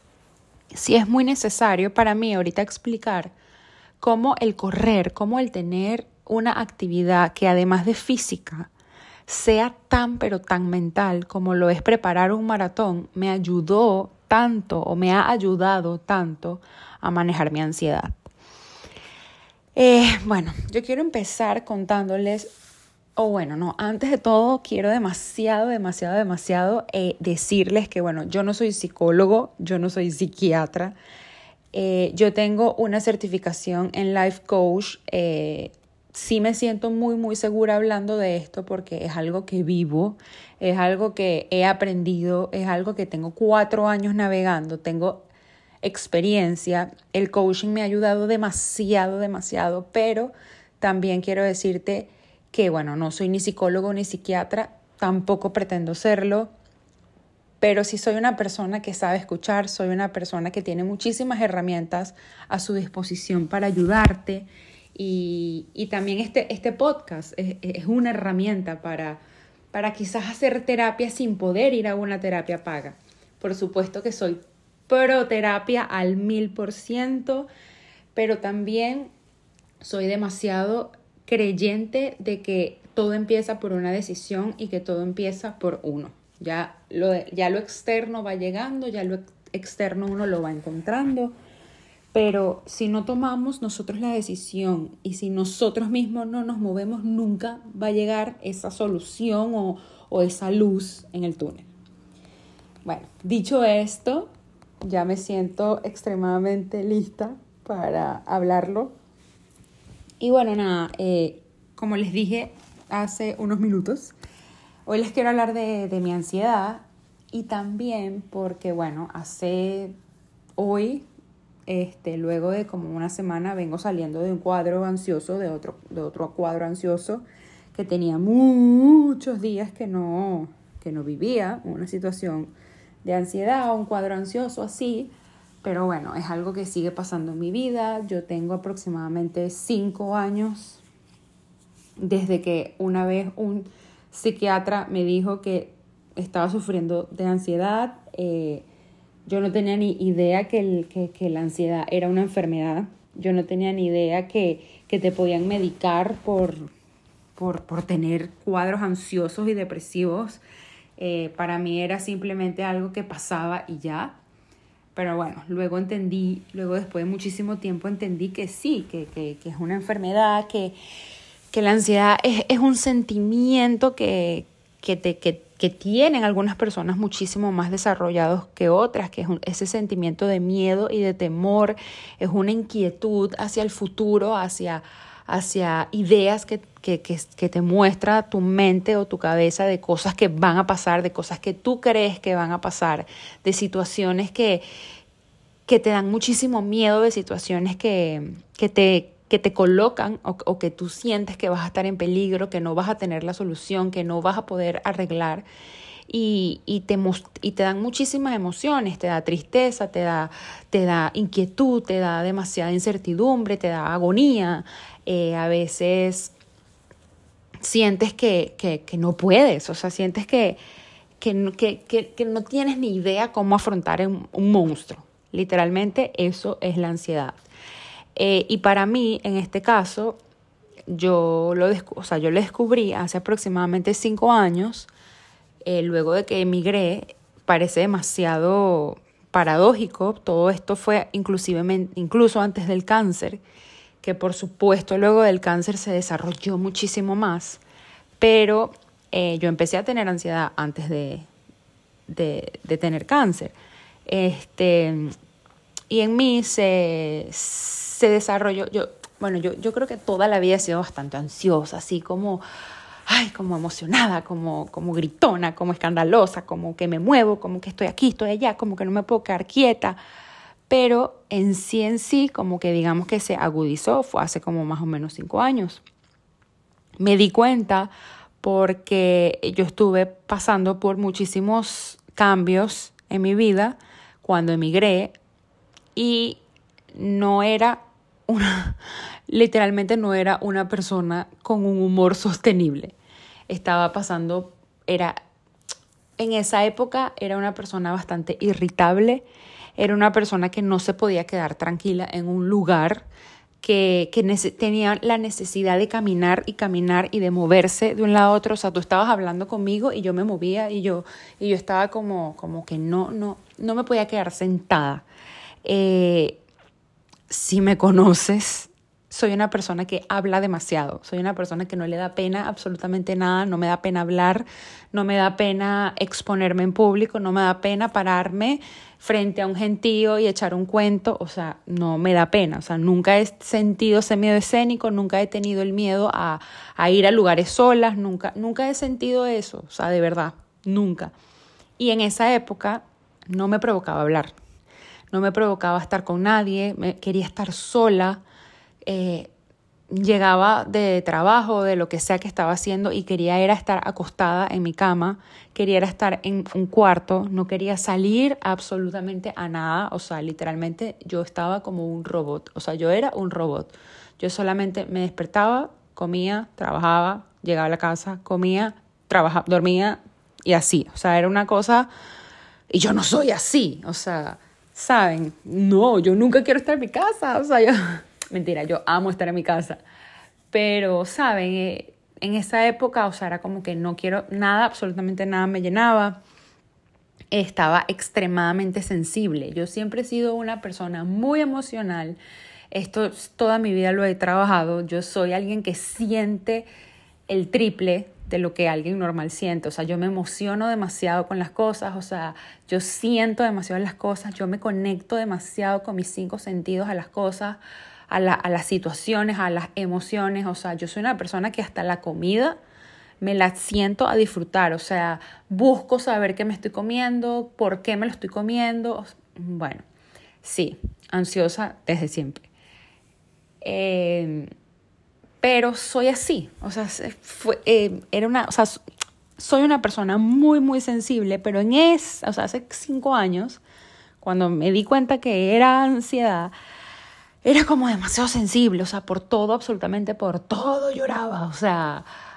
si es muy necesario para mí ahorita explicar cómo el correr, cómo el tener una actividad que además de física sea tan pero tan mental como lo es preparar un maratón, me ayudó tanto o me ha ayudado tanto a manejar mi ansiedad. Eh, bueno, yo quiero empezar contándoles, o bueno, no, antes de todo quiero demasiado, demasiado, demasiado eh, decirles que, bueno, yo no soy psicólogo, yo no soy psiquiatra, eh, yo tengo una certificación en Life Coach. Sí me siento muy, muy segura hablando de esto porque es algo que vivo, es algo que he aprendido, es algo que tengo cuatro años navegando, tengo experiencia. El coaching me ha ayudado demasiado, demasiado, pero también quiero decirte que, bueno, no soy ni psicólogo ni psiquiatra, tampoco pretendo serlo, pero sí soy una persona que sabe escuchar, soy una persona que tiene muchísimas herramientas a su disposición para ayudarte y, también este, este podcast es, es una herramienta para, para quizás hacer terapia sin poder ir a una terapia paga. Por supuesto que soy proterapia al mil por ciento, pero también soy demasiado creyente de que todo empieza por una decisión y que todo empieza por uno. Ya lo, ya lo externo va llegando, ya lo externo uno lo va encontrando, pero si no tomamos nosotros la decisión y si nosotros mismos no nos movemos, nunca va a llegar esa solución o, o esa luz en el túnel. Bueno, dicho esto, ya me siento extremadamente lista para hablarlo. Y bueno, nada, eh, como les dije hace unos minutos, hoy les quiero hablar de, de mi ansiedad y también porque, bueno, hace hoy, este, luego de como una semana, vengo saliendo de un cuadro ansioso, de otro, de otro cuadro ansioso que tenía muchos días que no, que no vivía, una situación de ansiedad, un cuadro ansioso así, pero bueno, es algo que sigue pasando en mi vida. Yo tengo aproximadamente cinco años desde que una vez un psiquiatra me dijo que estaba sufriendo de ansiedad. Eh, yo no tenía ni idea que, que, la ansiedad era una enfermedad. Yo no tenía ni idea que, que te podían medicar por, por, por tener cuadros ansiosos y depresivos. Eh, para mí era simplemente algo que pasaba y ya. Pero bueno, luego entendí, luego después de muchísimo tiempo entendí que sí, que, que, que es una enfermedad, que, que la ansiedad es, es un sentimiento que, que, te, que, que, tienen algunas personas muchísimo más desarrollados que otras, que es ese sentimiento de miedo y de temor, es una inquietud hacia el futuro, hacia, hacia ideas que, que, que, te muestra tu mente o tu cabeza de cosas que van a pasar, de cosas que tú crees que van a pasar, de situaciones que, que te dan muchísimo miedo, de situaciones que, que, te, que te colocan o, que tú sientes que vas a estar en peligro, que no vas a tener la solución, que no vas a poder arreglar y, y, te, y te dan muchísimas emociones, te da tristeza, te da, te da inquietud, te da demasiada incertidumbre, te da agonía, eh, a veces sientes que, que, que, no puedes, o sea, sientes que, que, no tienes ni idea cómo afrontar un monstruo. Literalmente eso es la ansiedad. Eh, y para mí, en este caso, yo lo, o sea, yo lo descubrí hace aproximadamente cinco años eh, luego de que emigré, parece demasiado paradójico. Todo esto fue inclusive, incluso antes del cáncer, que por supuesto luego del cáncer se desarrolló muchísimo más, pero eh, yo empecé a tener ansiedad antes de, de, tener cáncer. Este, y en mí se desarrolló, yo, bueno, yo, yo creo que toda la vida he sido bastante ansiosa, así como ay, como emocionada, como, como gritona, como escandalosa, como que me muevo, como que estoy aquí, estoy allá, como que no me puedo quedar quieta. Pero en sí, en sí, como que digamos que se agudizó, fue hace como más o menos cinco años. Me di cuenta porque yo estuve pasando por muchísimos cambios en mi vida cuando emigré y no era una, literalmente no era una persona con un humor sostenible. Estaba pasando, era, en esa época era una persona bastante irritable, era una persona que no se podía quedar tranquila en un lugar, que, que tenía la necesidad de caminar y caminar y de moverse de un lado a otro. O sea, tú estabas hablando conmigo y yo me movía y yo, y yo estaba como, como que no, no, no me podía quedar sentada. Eh, si me conoces, soy una persona que habla demasiado, soy una persona que no le da pena absolutamente nada, no me da pena hablar, no me da pena exponerme en público, no me da pena pararme frente a un gentío y echar un cuento, o sea, no me da pena, o sea, nunca he sentido ese miedo escénico, nunca he tenido el miedo a, a ir a lugares solas, nunca, nunca he sentido eso, o sea, de verdad, nunca. Y en esa época no me provocaba hablar, no me provocaba estar con nadie, me, quería estar sola, eh, llegaba de trabajo, de lo que sea que estaba haciendo y quería era estar acostada en mi cama, quería era estar en un cuarto, no quería salir absolutamente a nada, o sea, literalmente yo estaba como un robot, o sea, yo era un robot. Yo solamente me despertaba, comía, trabajaba, llegaba a la casa, comía, trabajaba, dormía y así, o sea, era una cosa y yo no soy así, o sea, ¿saben? No, yo nunca quiero estar en mi casa, o sea, yo Mentira, yo amo estar en mi casa. Pero, ¿saben? Eh, en esa época, o sea, era como que no quiero nada, absolutamente nada me llenaba. Estaba extremadamente sensible. Yo siempre he sido una persona muy emocional. Esto toda mi vida lo he trabajado. Yo soy alguien que siente el triple de lo que alguien normal siente. O sea, yo me emociono demasiado con las cosas, o sea, yo siento demasiado las cosas, yo me conecto demasiado con mis cinco sentidos a las cosas a, las situaciones, a las emociones. O sea, yo soy una persona que hasta la comida me la siento a disfrutar. O sea, busco saber qué me estoy comiendo, por qué me lo estoy comiendo. Bueno, sí, ansiosa desde siempre. Em, pero soy así. O sea, fue, eh, era una, o sea, soy una persona muy, muy sensible, pero en es, o sea, hace cinco años, cuando me di cuenta que era ansiedad, era como demasiado sensible, o sea, por todo, absolutamente por todo lloraba, o sea,